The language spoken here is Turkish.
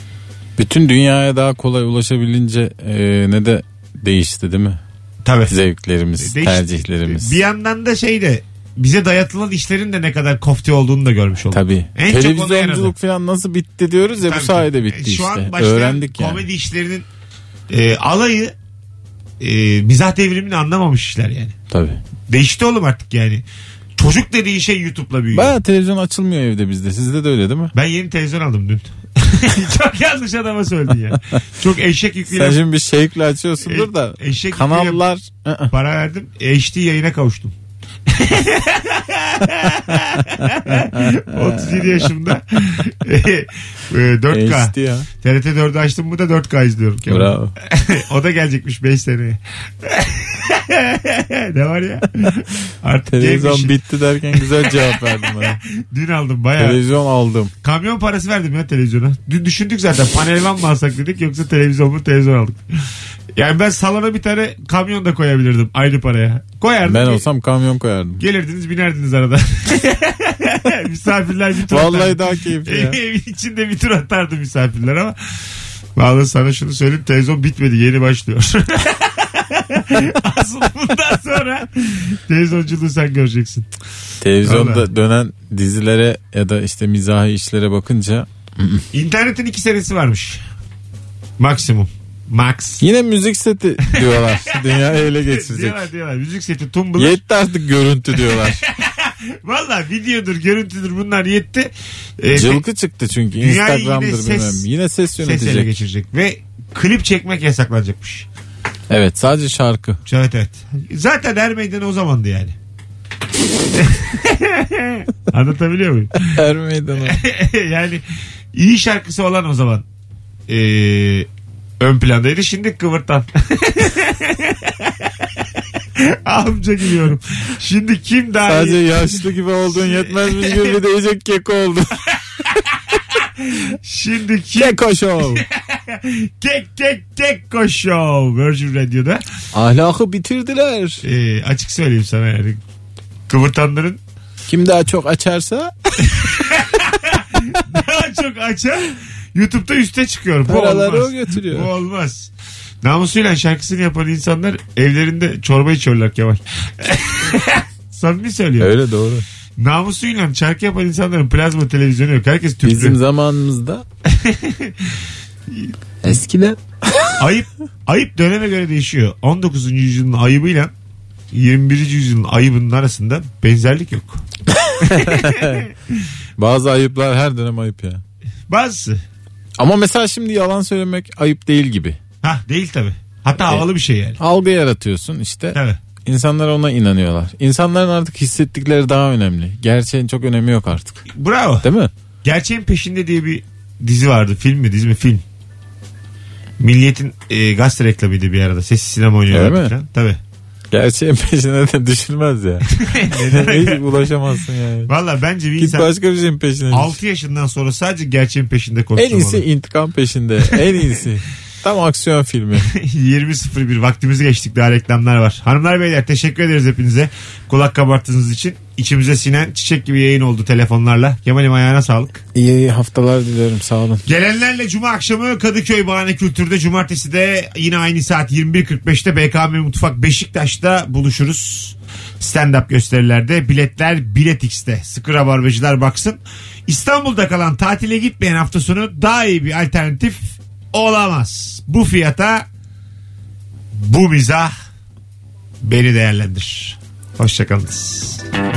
Bütün dünyaya daha kolay ulaşabilince e, ne de değişti değil mi? Tabii. Zevklerimiz, Değişti. tercihlerimiz. Bir yandan da şey de bize dayatılan işlerin de ne kadar kofti olduğunu da görmüş olduk. Tabii. En çok ona yaradı. Televizyonculuk falan nasıl bitti diyoruz ya Tabii bu ki. sayede E, bitti Şu an işte. başlayan Öğrendik yani. komedi işlerinin e, alayı e, mizah devrimini anlamamış işler yani. Tabii. Değişti oğlum artık yani. Çocuk dediğin şey YouTube'la büyüyor. Baya televizyon açılmıyor evde bizde. Sizde de öyle değil mi? Ben yeni televizyon aldım dün. Çok yanlış adama söyledin ya. Çok eşek yüküyle Sen şimdi bir şevkle açıyorsundur da E- eşek kanallar Hı para verdim. HD yayına kavuştum. 37 yaşımda E, hı. 4K. HD ya. TRT 4'ü açtım bu da 4K izliyorum. Kemal. Bravo. o da gelecekmiş 5 seneye. ne var ya? Artık Televizyon gelmiş. bitti derken güzel cevap verdin bana. Dün aldım bayağı. Televizyon aldım. Kamyon parası verdim ya televizyona. Dün düşündük zaten panelvan mı alsak dedik yoksa televizyon mu televizyon aldık. Yani ben salona bir tane kamyon da koyabilirdim aynı paraya. Koyardım. Ben Ge- olsam kamyon koyardım. Gelirdiniz binerdiniz arada. misafirler bir tur Vallahi atardı. daha keyifli ya. Evin içinde bir tur atardı misafirler ama. Vallahi sana şunu söyleyeyim televizyon bitmedi yeni başlıyor. Asıl bundan sonra televizyonculuğu sen göreceksin. Vallahi. Televizyonda dönen dizilere ya da işte mizahi işlere bakınca İnternetin iki senesi varmış. Maksimum. Max. yine müzik seti diyorlar. Dünya ele geçirecek. Diyorlar diyorlar. Müzik seti tumbler. Yetti artık görüntü diyorlar. Valla videodur, görüntüdür bunlar yetti. Ee, Cılkı çıktı çünkü. Dünyayı yine Instagram'dır ses- bilmem. Yine ses ses ele yönetecek. geçirecek. Ve klip çekmek yasaklanacakmış. Evet sadece şarkı. Evet evet. Zaten her meydanı o zamandı yani. Anlatabiliyor muyum? Her meydanı. yani iyi şarkısı olan o zaman ee, ön plandaydı. Şimdi kıvırtan. Amca gülüyorum. Şimdi kim daha Sadece iyi? yaşlı gibi oldun yetmezmiş gibi bir de iyice keko oldun. Şimdi kim keko show. Kek kek kek koşu Virgin Radio'da. Ahlakı bitirdiler. Ee, açık söyleyeyim sana yani. Kıvırtanların Kim daha çok açarsa daha çok açan YouTube'da üste çıkıyor. Bu paraları o olmaz. Bu götürüyor. olmaz. Namusuyla şarkısını yapan insanlar evlerinde çorba içiyorlar Kemal. Samimi söylüyorum. Öyle doğru. Namusuyla şarkı yapan insanların plazma televizyonu yok. Herkes tüplü. Bizim zamanımızda eskiden ayıp ayıp döneme göre değişiyor. 19. yüzyılın ayıbıyla 21. yüzyılın ayıbının arasında benzerlik yok. bazı ayıplar her dönem ayıp ya. Bazısı Ama mesela şimdi yalan söylemek ayıp değil gibi. Ha değil tabi. Hatta havalı bir şey yani. Algı yaratıyorsun işte. Tabii. İnsanlar ona inanıyorlar. İnsanların artık hissettikleri daha önemli. Gerçeğin çok önemi yok artık. Bravo. Değil mi? Gerçeğin peşinde diye bir dizi vardı. Film mi dizi mi? Film. Milliyet'in e, gazete reklamıydı bir arada. Sessiz sinema Öyle mi? oynuyorlardı. Tabi. Gerçeğin peşine de düşülmez ya. Hiç ulaşamazsın yani. Valla bence bir Git insan başka bir şeyin peşine. düş. 6 yaşından sonra sadece gerçeğin peşinde En iyisi koşturmalı. intikam peşinde. En iyisi. Tam aksiyon filmi. 20.01 vaktimizi geçtik daha reklamlar var. Hanımlar beyler teşekkür ederiz hepinize. Kulak kabarttığınız için. içimize sinen çiçek gibi yayın oldu telefonlarla. Kemal'im ayağına sağlık. İyi, iyi haftalar diliyorum sağ olun. Gelenlerle Cuma akşamı Kadıköy Bahane Kültür'de Cumartesi de yine aynı saat 21.45'te BKM Mutfak Beşiktaş'ta buluşuruz. Stand-up gösterilerde biletler Bilet X'te. Sıkı rabarbacılar baksın. İstanbul'da kalan tatile gitmeyen hafta sonu daha iyi bir alternatif olamaz. Bu fiyata bu mizah beni değerlendir. Hoşçakalınız.